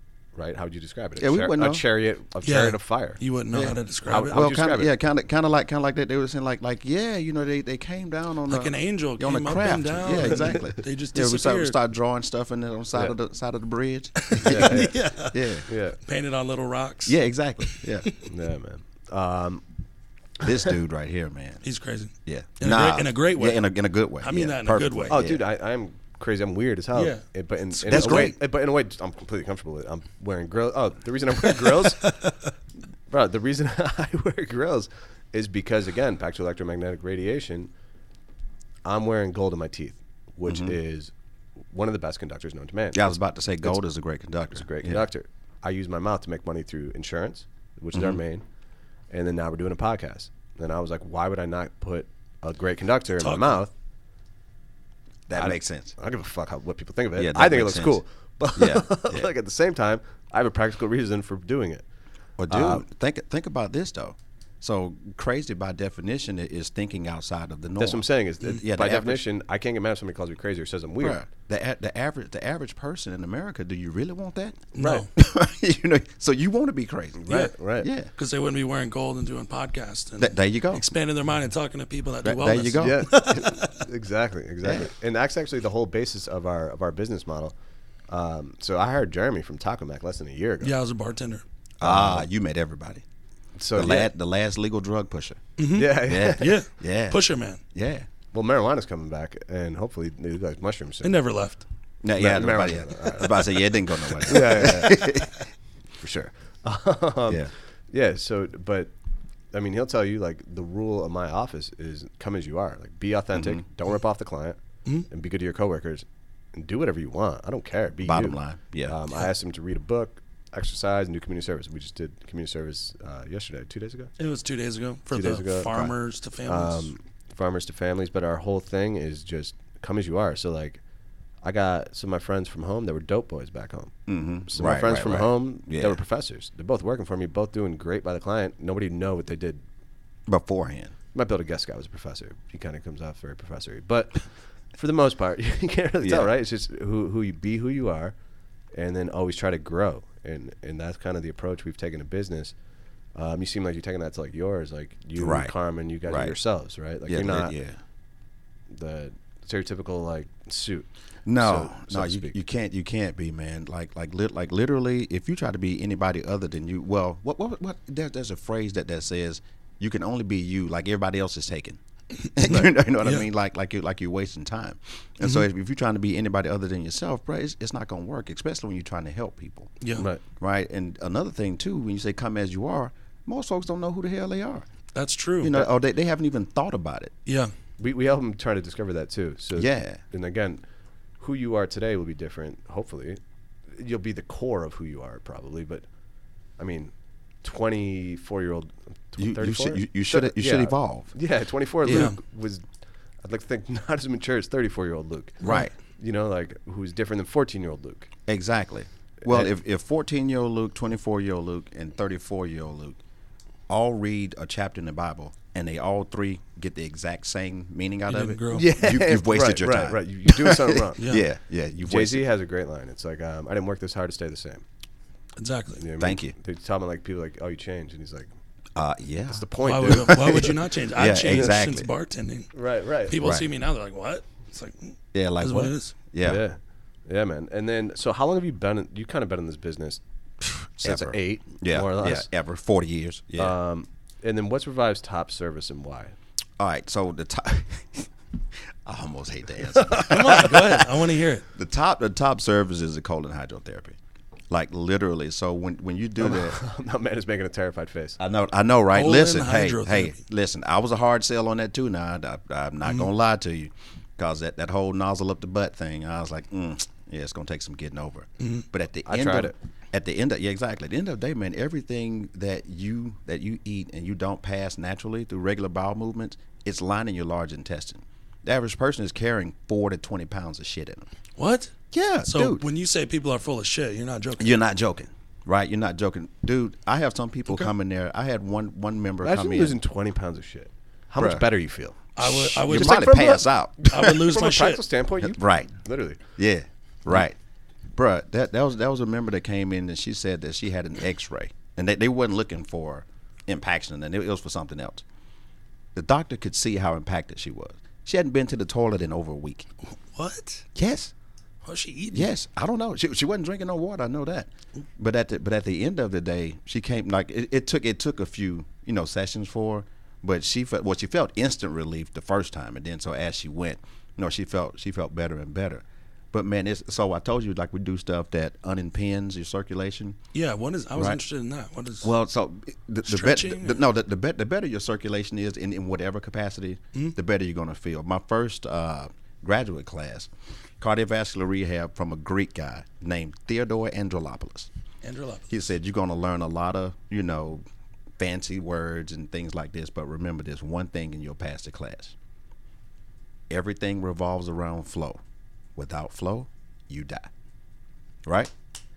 right? How would you describe it? A, Yeah, we wouldn't a know. chariot, a Yeah. chariot of fire. You wouldn't know Yeah. how to describe I- it. I- Well, you kind of, describe it? yeah, kind of, kind of like, kind of like that. They were saying like, like, yeah, you know, they, they came down on Like a- an angel uh, on came a up craft. and down, Yeah, and exactly. they just yeah, we started, we disappeared. started drawing stuff in it on the side of the side of the bridge. yeah, yeah, yeah. yeah, yeah. Painted on little rocks. yeah, exactly. Yeah, Yeah, man. Um, this dude right here, man. He's crazy. Yeah, In a great- in a great way. Yeah, in a, in a good way. I mean yeah, that in a good perfect way. oh, yeah. dude, I, I'm crazy. I'm weird as hell. Yeah. It- but in, in That's a way- great. it- but in a way, I'm completely comfortable with it. I'm wearing grills. Oh, the reason I wear grills, bro, the reason I wear grills is because, again, back to electromagnetic radiation, I'm wearing gold in my teeth, which is one of the best conductors known to man. Mm-hmm. Yeah, I was about to say gold is a great conductor. It's a great Yeah. conductor. I use my mouth to make money through insurance, which Mm-hmm. is our main. And then now we're doing a podcast. And I was like, why would I not put a great conductor in Talk. my mouth? That I- makes sense. I don't give a fuck how, what people think of it. Yeah, I that think it looks makes cool. But Yeah, yeah. like at the same time, I have a practical reason for doing it. Uh, Well, dude, think think about this though. So crazy by definition i- is thinking outside of the norm. That's what I'm saying. Is that Yeah, by the average- definition, I can't get mad if somebody calls me crazy or says I'm weird. Bruh, the a- the average the average person in America. Do you really want that? No. you know, so you want to be crazy, Right, right. Yeah. Because they wouldn't be wearing gold and doing podcasts and Th- there you go. uh, expanding their mind and talking to people that do Th- wellness. there you go. Yeah, exactly, exactly. And that's actually the whole basis of our of our business model. Um, so I hired Jeremy from Taco Mac less than a year ago. Yeah, I was a bartender. Ah, you met everybody. So The yeah, last the last legal drug pusher. yeah, Yeah. Yeah. Yeah. Pusher man. Yeah. Well, marijuana's coming back, and hopefully, they look like mushrooms. It Soon. never left. No, yeah, Ma- everybody. marijuana. I was about to say, yeah, it didn't go nowhere. yeah, yeah, yeah. for sure. Um, Yeah. yeah. So, but I mean, he'll tell you like the rule of my office is come as you are. Like, be authentic. Mm-hmm. Don't rip off the client, and be good to your coworkers, and do whatever you want. I don't care. Be Bottom you. line, yeah. Um, I asked him to read a book, exercise, and do community service. We just did community service uh, yesterday, two days ago. It was two days ago for Two the days ago. farmers to families. um, farmers to families, but our whole thing is just come as you are. So like, I got some of my friends from home that were dope boys back home. Mm-hmm. Some of my Right, friends right, from right. home Yeah. that were professors. They're both working for me, both doing great by the client. Nobody know what they did. Beforehand. Might be able to guess guy was a professor. He kind of comes off very professory, but for the most part, you can't really tell, Yeah. right? It's just who who you be, who you are, and then always try to grow. And and that's kind of the approach we've taken to business. Um, you seem like you're taking that to like yours, like you, Right. Carmen, you guys Right. are yourselves, right? Like yeah, you're that- not yeah. the stereotypical like suit. No, so no, to you, speak. you can't you can't be man. Like like lit, like literally, if you try to be anybody other than you, well, what what what? There, there's a phrase that that says you can only be you. Like everybody else is taken. you, know, you know what I Yeah. mean? Like like you like you're wasting time. And so Mm-hmm. if, if you're trying to be anybody other than yourself, bro, it's, it's not gonna work. Especially when you're trying to help people, yeah. Right. right? And another thing too, when you say come as you are, most folks don't know who the hell they are. That's true. You know, or they, they haven't even thought about it. yeah. We we help them try to discover that too. So Yeah. and again, who you are today will be different. Hopefully, you'll be the core of who you are probably. But I mean, 24 year old. You, you 34? should you, you should you should Yeah. evolve. Yeah, 24 Yeah. Luke was, I'd like to think, not as mature as 34 year old Luke. Right. You know, like, who's different than 14 year old Luke. Exactly. Well, And- if if fourteen year old Luke, twenty four year old Luke, and thirty four year old Luke all read a chapter in the Bible and they all three get the exact same meaning out You of didn't it, grow. you, have wasted right, your right, time. Right, You- You're doing something wrong. Yeah. Yeah, yeah, you've Jay wasted. Z has a great line. It's like, um, I didn't work this hard to stay the same. Exactly. You know what I mean? Thank you. They tell him, like, people like, oh, you changed. And he's like, Uh, yeah, that's the point. Why dude. would, why would you not change? I've Yeah, changed exactly. since bartending. right, right. People Right. see me now, they're like, "What?" It's like, mm, yeah, like that's what? what it is. Yeah, yeah. Yeah, man. And then, so how long have you been in, you kind of been in this business since Ever. eight, yeah, more or yeah, less. ever forty years. Yeah. Um, and then what's Revive's top service and why? all right, so the top. I almost hate to answer. that. Come on, go ahead. I want to hear it. the top, the top service is the colon hydrotherapy, like literally. So when when you do that, that man is making a terrified face. I know, I know, right? Colon listen, hey, hydrotherapy. hey, listen. I was a hard sell on that too. Now I, am not gonna lie to you, cause that, that whole nozzle up the butt thing. I was like, mm, yeah, it's gonna take some getting over. But at the I end, tried of, it. at the end of yeah, exactly. At the end of the day, man, everything that you that you eat and you don't pass naturally through regular bowel movements, it's lining your large intestine. The average person is carrying four to twenty pounds of shit in them. What? Yeah, So dude. when you say people are full of shit, you're not joking. You're not joking, right? You're not joking, dude. I have some people come in there. I had one one member Imagine come in. losing 20 pounds of shit. How much Bruh. better you feel? I would, I you would, Just like probably from a- pass out. I would lose From my a practical shit. standpoint, you right. Literally. Yeah. Right. Bruh, that, that was that was a member that came in and she said that she had an x ray. And they, they wasn't looking for impaction and it, it was for something else. The doctor could see how impacted she was. She hadn't been to the toilet in over a week. What? Yes. What's she eating? Yes, I don't know. She, she wasn't drinking no water. I know that. But at the but at the end of the day, she came like it, it took it took a few you know sessions for, her, but she felt well she felt instant relief the first time, and then so as she went, you know she felt she felt better and better. But man, it's so I told you like we do stuff that unimpends your circulation. Yeah. What is? I was Right. interested in that. What is? Well, so the, the better, Stretching the, no, the, the, bet the better your circulation is in, in whatever capacity, the better you're going to feel. My first uh, graduate class, cardiovascular rehab from a Greek guy named Theodore Androlopoulos. Andrew Lopez. He said, You're going to learn a lot of, you know, fancy words and things like this, but remember this one thing and you'll pass the class. Everything revolves around flow. Without flow, you die. Right?